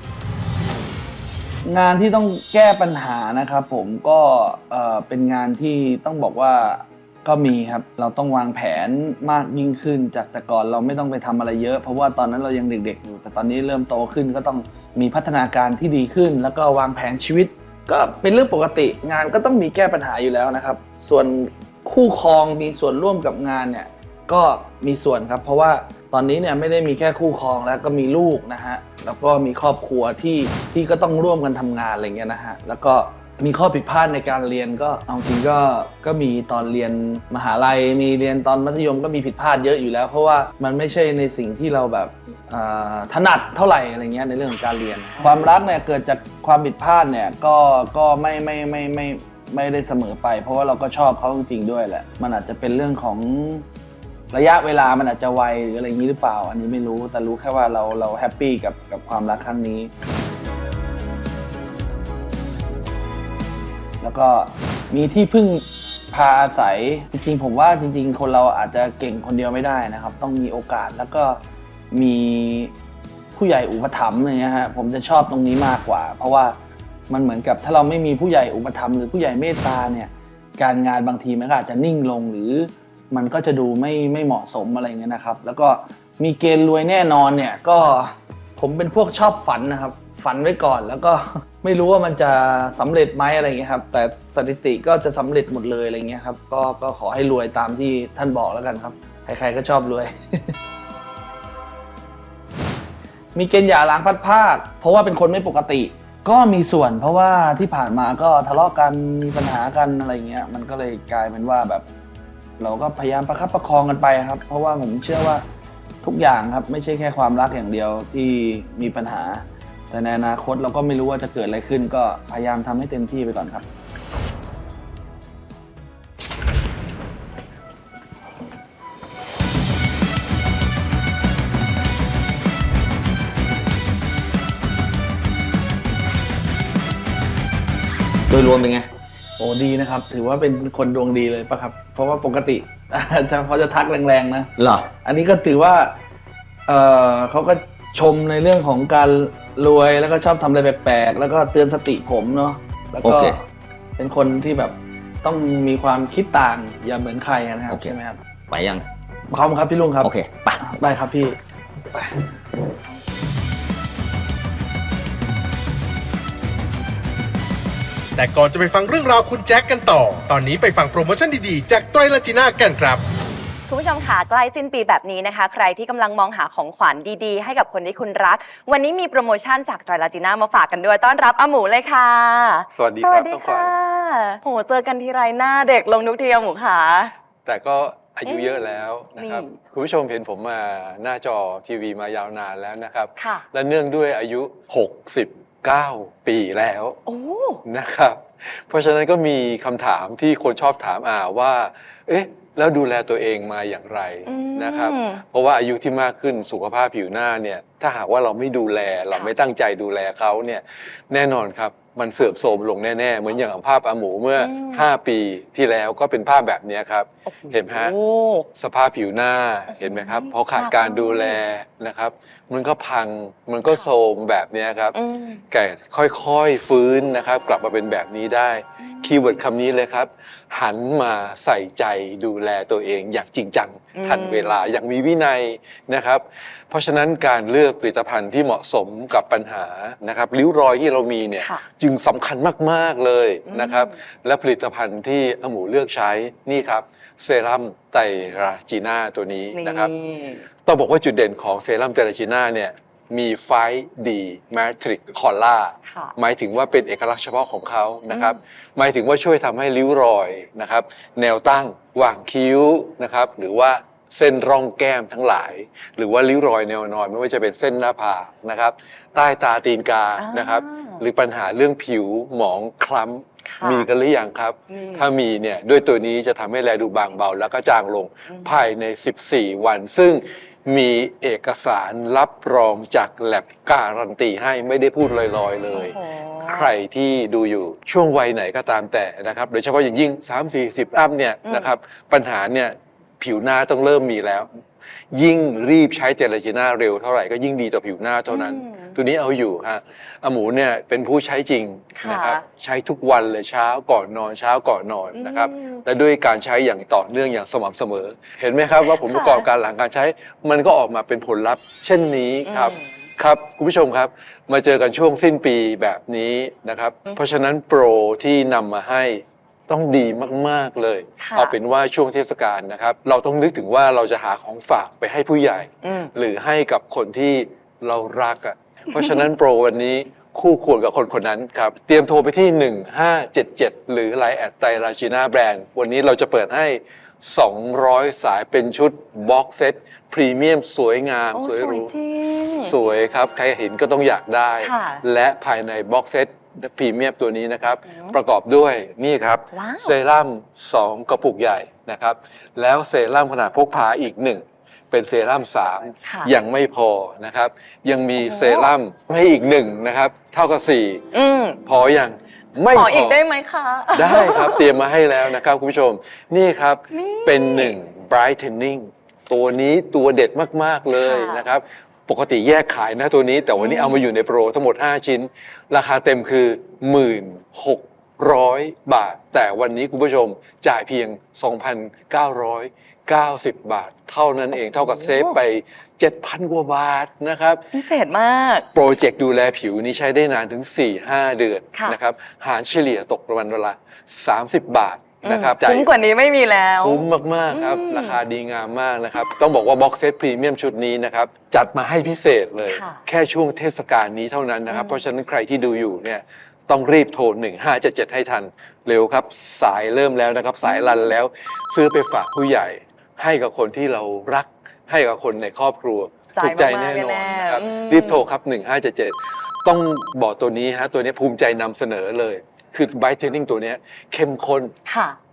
งานที่ต้องแก้ปัญหานะครับผมก็เอ่อเป็นงานที่ต้องบอกว่าก็มีครับเราต้องวางแผนมากยิ่งขึ้น จากแต่ก่อนเราไม่ต้องไปทำอะไรเยอะ เพราะว่าตอนนั้นเรายังเด็กๆอยู่ แต่ตอนนี้เริ่มโตขึ้นก็ต้องมีพัฒนาการที่ดีขึ้น แล้วก็วางแผนชีวิต ก็เป็นเรื่องปกติงานก็ต้องมีแก้ปัญหาอยู่แล้วนะครับ ส่วนคู่ครองมีส่วนร่วมกับงานเนี่ยก็มีส่วนครับ เพราะว่า ตอนนี้เนี่ยไม่ได้มีแค่คู่ครองแล้วก็มีลูกนะฮะแล้วก็มีครอบครัวที่ที่ก็ต้องร่วมกันทำงานอะไรเงี้ยนะฮะแล้วก็มีข้อผิดพลาดในการเรียนก็เอาจริงก็ก็มีตอนเรียนมหาลัย มีเรียนตอนมัธยมก็มีผิดพลาดเยอะอยู่แล้ว เพราะว่ามันไม่ใช่ในสิ่งที่เราแบบถนัดเท่าไหร่อะไรเงี้ยในเรื่องของการเรียน ความรักเนี่ยเกิดจากความผิดพลาดเนี่ยก็ก็ไม่ไม่ไม่ไม่ไม่ไม่ได้เสมอไป เพราะว่าเราก็ชอบเขาจริงๆด้วยแหละมันอาจจะเป็นเรื่องของ ระยะเวลามันอาจจะไวหรืออะไรอย่างนี้หรือเปล่า อันนี้ไม่รู้แต่รู้แค่ว่าเราเราแฮปปี้กับกับความรักครั้งนี้ แล้วก็มีที่พึ่งพาอาศัยจริงๆ ผมว่าจริง ๆ คนเราอาจจะเก่งคนเดียวไม่ได้นะครับ ต้องมีโอกาสแล้วก็มีผู้ใหญ่อุปถัมภ์อะไรเงี้ยฮะผมจะชอบตรงนี้มากกว่า เพราะว่ามันเหมือนกับถ้าเราไม่มีผู้ใหญ่อุปถัมภ์หรือผู้ใหญ่เมตตาเนี่ยการงานบางทีมันก็อาจจะนิ่งลงหรือ มันก็จะดูไม่ไม่เหมาะสมอะไรเงี้ยนะครับ แล้วก็มีเกณฑ์รวยแน่นอนเนี่ยก็ผมเป็นพวกชอบฝันนะครับ ฝันไว้ก่อนแล้วก็ไม่รู้ว่ามันจะสำเร็จไหมอะไรเงี้ยครับ แต่สถิติก็จะสำเร็จหมดเลยอะไรเงี้ยครับก็ก็ขอให้รวยตามที่ท่านบอกแล้วกันครับ ใครๆก็ชอบรวย มีเกณฑ์หย่าร้างพัดภาคเพราะว่าเป็นคนไม่ปกติก็มีส่วนเพราะว่าที่ผ่านมาก็ทะเลาะกันมีปัญหากันอะไรเงี้ยมันก็เลยกลายเป็นว่าแบบ เราก็พยายามประคับประคองกันไปครับ เพราะว่าผมเชื่อว่าทุกอย่างครับไม่ใช่แค่ความรักอย่างเดียวที่มีปัญหา แต่ในอนาคตเราก็ไม่รู้ว่าจะเกิดอะไรขึ้น ก็พยายามทำให้เต็มที่ไปก่อนครับ โดยรวมเป็นไง อ้ดีนะครับ ถือว่าเป็นคนดวงดีเลยปะครับ เพราะว่าปกติ จะเขาจะทักแรงๆนะเหรอ อันนี้ก็ถือว่าเออเขาก็ชมในเรื่องของการรวยแล้วก็ชอบทำอะไรแปลกๆ แล้วก็เตือนสติผมเนาะแล้วก็โอเคพเป็นคนที่แบบต้องมีความคิดต่างอย่าเหมือนใครนะครับโอเคใช่ไหมครับไปยัง พร้อมครับพี่ลุงครับ โอเคไป ได้ครับพี่ไป แต่ก่อนจะไปฟังเรื่องราวคุณแจ็คกันต่อ ตอนนี้ไปฟังโปรโมชั่นดีๆ จากไตรลาจีน่ากันครับ คุณผู้ชมค่ะใกล้สิ้นปีแบบนี้นะคะ ใครที่กำลังมองหาของขวัญดีๆ ให้กับคนที่คุณรัก วันนี้มีโปรโมชั่นจากไตรลาจีน่ามาฝากกันด้วยต้อนรับอาหมูเลยค่ะ สวัสดีสควัรัสบดีต้องขวัค่ะญโหเจอกันทีไรหน้าเด็กลงทุกทีอาหมูค่ะ แต่ก็อายุเยอะแล้วนะครับ นี่ คุณผู้ชมเห็นผมมาหน้าจอทีวีมายาวนานแล้วนะครับ ค่ะ และเนื่องด้วยอายุ 69ปีแล้วโอ้นะครับ เพราะฉะนั้นก็มีคำถามที่คนชอบถามอาว่า เอ๊ะ แล้วดูแลตัวเองมาอย่างไรอืมนะครับ เพราะว่าอายุที่มากขึ้นสุขภาพผิวหน้าเนี่ย ถ้าหากว่าเราไม่ดูแลเราไม่ตั้งใจดูแลเขาเนี่ย แน่นอนครับ มันเสื่อมโทรมลงแน่ๆ เหมือนอย่างภาพอาหมูเมื่ออ5ปีที่แล้วก็เป็นภาพแบบเนี้ยครับโอ้โเห็นไหมฮะโอ้สภาพผิวหน้าเห็นไหมครับพอขาดการดูแลนะครับ มันก็พังมันก็โทรมแบบเนี้ยครับอืมแต่ค่อยๆฟื้นนะครับ กลับมาเป็นแบบนี้ได้ คีย์เวิร์ดคำนี้เลยครับ หันมาใส่ใจดูแลตัวเองอย่างจริงจังอืมทันเวลาอย่างมีวินัยนะครับ เพราะฉะนั้นการเลือกผลิตภัณฑ์ที่เหมาะสมกับปัญหานะครับริ้วรอยที่เรามีเนี่ยค่ะจึงสำคัญมาก ๆ เลยนะครับอืมและผลิตภัณฑ์ที่อาหมูเลือกใช้นี่ครับเซรั่มไตรราจีน่าตัวนี้นะครับต้องบอกว่าจุดเด่นของเซรั่มไตรราจีน่าเนี่ย มีไฟดีแมทริกคอล่าค่ะหมายถึงว่าเป็นเอกลักษณ์เฉพาะของเขานะครับ หมายถึงว่าช่วยทำให้ริ้วรอยนะครับ แนวตั้งหว่างคิ้วนะครับ หรือว่าเส้นร่องแก้มทั้งหลาย หรือว่าริ้วรอยแนวนอนไม่ว่าจะเป็นเส้นหน้าผากนะครับ ใต้ตาตีนกาอ่านนะครับ หรือปัญหาเรื่องผิวหมองคล้ำค่ะมีกันหรือยังครับอืมถ้ามีเนี่ยด้วยตัวนี้จะทำให้แลดูบางเบา แล้วก็จางลงอืมภายใน 14 วัน ซึ่ง มีเอกสารรับรองจากแลบการันตีให้ไม่ได้พูดลอยๆเลยโอ้โหใครที่ดูอยู่ช่วงวัยไหนก็ตามแต่นะครับ โดยเฉพาะอย่างยิ่ง 3 4 0 อัพเนี่ยอืมนะครับปัญหาเนี่ยผิวหน้าต้องเริ่มมีแล้ว ยิ่งรีบใช้เจลาจิน่าเร็วเท่าไหร่ก็ยิ่งดีต่อผิวหน้าเท่านั้น อืมตัวนี้เอาอยู่ฮะอาหมูเนี่ยเป็นผู้ใช้จริงค่ะนะครับใช้ทุกวันเลยเช้าก่อนนอนเช้าก่อนนอนนะครับ อืม และด้วยการใช้อย่างต่อเนื่องอย่างสม่ำเสมอ เห็นไหมครับว่าผลประกอบการหลังการใช้ มันก็ออกมาเป็นผลลัพธ์เช่นนี้ครับ อืม ครับคุณผู้ชมครับมาเจอกันช่วงสิ้นปีแบบนี้นะครับอืมเพราะฉะนั้นโปรที่นำมาให้ ต้องดีมากๆเลย ค่ะเอาเป็นว่าช่วงเทศกาลนะครับ เราต้องนึกถึงว่าเราจะหาของฝากไปให้ผู้ใหญ่ อืม หรือให้กับคนที่เรารักอะ เพราะฉะนั้นโปรวันนี้คู่ควรกับคนคนนั้นครับ เตรียมโทรไปที่ 1577 หรือไลน์แอดไตราชินาแบรนด์วันนี้เราจะเปิดให้ 200 สายเป็นชุดบ็อกเซตพรีเมียมสวยงามโอ้สวยสหวยรูจริง สวยครับ ใครเห็นก็ต้องอยากได้ ค่ะ และภายในบ็อกเซต พรีเมียมตัวนี้นะครับอืมประกอบด้วยนี่ครับว้าวเซรั่ม2 กระปุกใหญ่นะครับ แล้วเซรั่มขนาดพกพาอีกหนึ่งเป็นเซรั่มค่ะ3ยังไม่พอนะครับ ยังมีโอ้โหเซรั่มให้อีกหนึ่งนะครับ เท่ากับอืม4พออย่างไม่ขพอออีกได้ไหมคะ ได้ครับเตรียมมาให้แล้วนะครับคุณผู้ชม นี่ครับนี่เป็นหนึ่ง brightening ตัวนี้ตัวเด็ดมาก ๆ เลยค่ะนะครับ ปกติแยกขายนะตัวนี้ แต่วันนี้อืมเอามาอยู่ในโปรทั้งหมด 5 ชิ้น ราคาเต็มคือ 1,600 บาท แต่วันนี้คุณผู้ชมจ่ายเพียง 2,990 บาท เท่านั้นเองเท่ากับเซฟไป 7,000 กว่าบาทนะครับ พิเศษมาก โปรเจกต์ดูแลผิวนี้ใช้ได้นานถึง 4-5 เดือนค่ะนะครับหารเฉลี่ยตกประมาณเวลา30 บาท นะครับอืมคุ้มกว่านี้ไม่มีแล้ว คุ้มมาก ๆ ครับอืมราคาดีงามมากนะครับ ต้องบอกว่าบ็อกเซตพรีเมียมชุดนี้นะครับ จัดมาให้พิเศษเลยค่ะแค่ช่วงเทศกาลนี้เท่านั้นนะครับอืมเพราะฉะนั้นใครที่ดูอยู่เนี่ยต้องรีบโทร 1577 ให้ทัน เร็วครับ สายเริ่มแล้วนะครับ สายรันแล้ว ซื้อไปฝากผู้ใหญ่ ให้กับคนที่เรารัก ให้กับคนในครอบครัวจ่ายถูกใจมากๆแน่นอนแน่ๆนะครับอืมรีบโทรครับ 1577 ต้องบอกตัวนี้ฮะตัวนี้ภูมิใจนำเสนอเลย คือไบเทนนิ่งตัวเนี้ยเข้มข้นค่ะ